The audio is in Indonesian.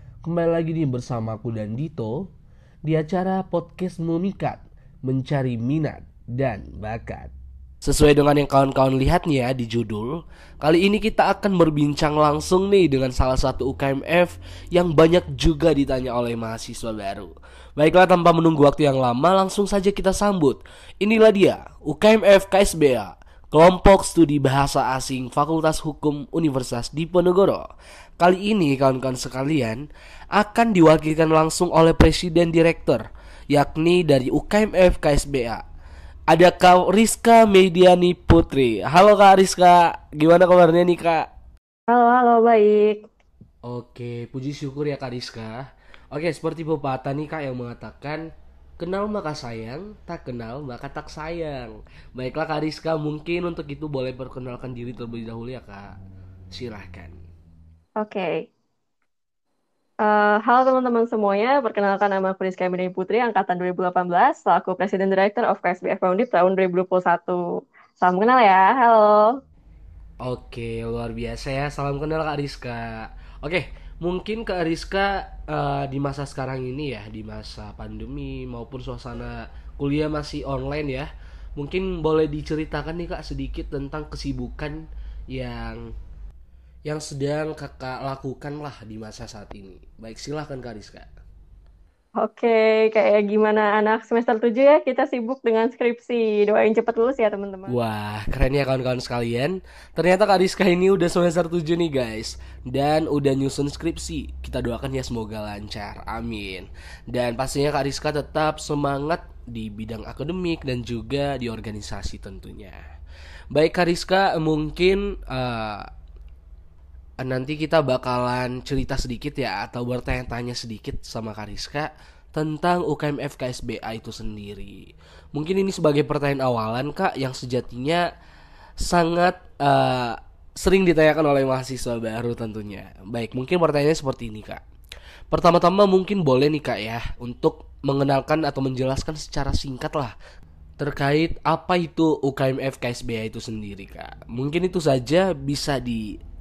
Kembali lagi nih bersama aku dan Dito Di acara podcast Memikat Mencari minat dan bakat. Sesuai dengan yang kawan-kawan lihat nih ya di judul Kali ini kita akan berbincang langsung nih dengan salah satu UKMF Yang banyak juga ditanya oleh mahasiswa baru. Baiklah tanpa menunggu waktu yang lama langsung saja kita sambut. Inilah dia UKMF KSBA Kelompok Studi Bahasa Asing Fakultas Hukum Universitas Diponegoro. Kali ini kawan-kawan sekalian akan diwakilkan langsung oleh Presiden Direktur yakni dari UKMF KSBA. Ada Kak Rizka Mediani Putri. Halo Kak Rizka, gimana kabarnya nih Kak? Halo, halo, baik. Oke, puji syukur ya Kak Rizka. Oke, seperti pepatah nih Kak yang mengatakan Kenal maka sayang, tak kenal maka tak sayang. Baiklah Kak Rizka, mungkin untuk itu boleh perkenalkan diri terlebih dahulu ya Kak. Silahkan. Oke. Eh, halo teman-teman semuanya, perkenalkan nama aku Rizky Aminai Putri, Angkatan 2018, selaku Presiden Director of KSBF Foundip tahun 2021. Salam kenal ya, halo. Oke, luar biasa ya. Salam kenal Kak Rizka. Oke, mungkin Kak Rizka eh, di masa sekarang ini ya, di masa pandemi maupun suasana kuliah masih online ya. Mungkin boleh diceritakan nih Kak sedikit tentang kesibukan yang yang sedang kakak lakukan lah di masa saat ini. Baik, silahkan Kak Rizka. Oke, kayak gimana anak semester 7 ya, kita sibuk dengan skripsi. Doain cepet lulus ya teman-teman. Wah, keren ya kawan-kawan sekalian. Ternyata Kak Rizka ini udah semester 7 nih guys. Dan udah nyusun skripsi. Kita doakan ya semoga lancar. Amin. Dan pastinya Kak Rizka tetap semangat di bidang akademik dan juga di organisasi tentunya. Baik Kak Rizka, mungkin eh, nanti kita bakalan cerita sedikit ya atau bertanya-tanya sedikit sama Kariska tentang UKMF KSBA itu sendiri. Mungkin ini sebagai pertanyaan awalan Kak yang sejatinya sangat eh, sering ditanyakan oleh mahasiswa baru tentunya. Baik, mungkin pertanyaannya seperti ini Kak. Pertama-tama mungkin boleh nih Kak ya untuk mengenalkan atau menjelaskan secara singkat lah terkait apa itu UKMF KSBA itu sendiri Kak. Mungkin itu saja bisa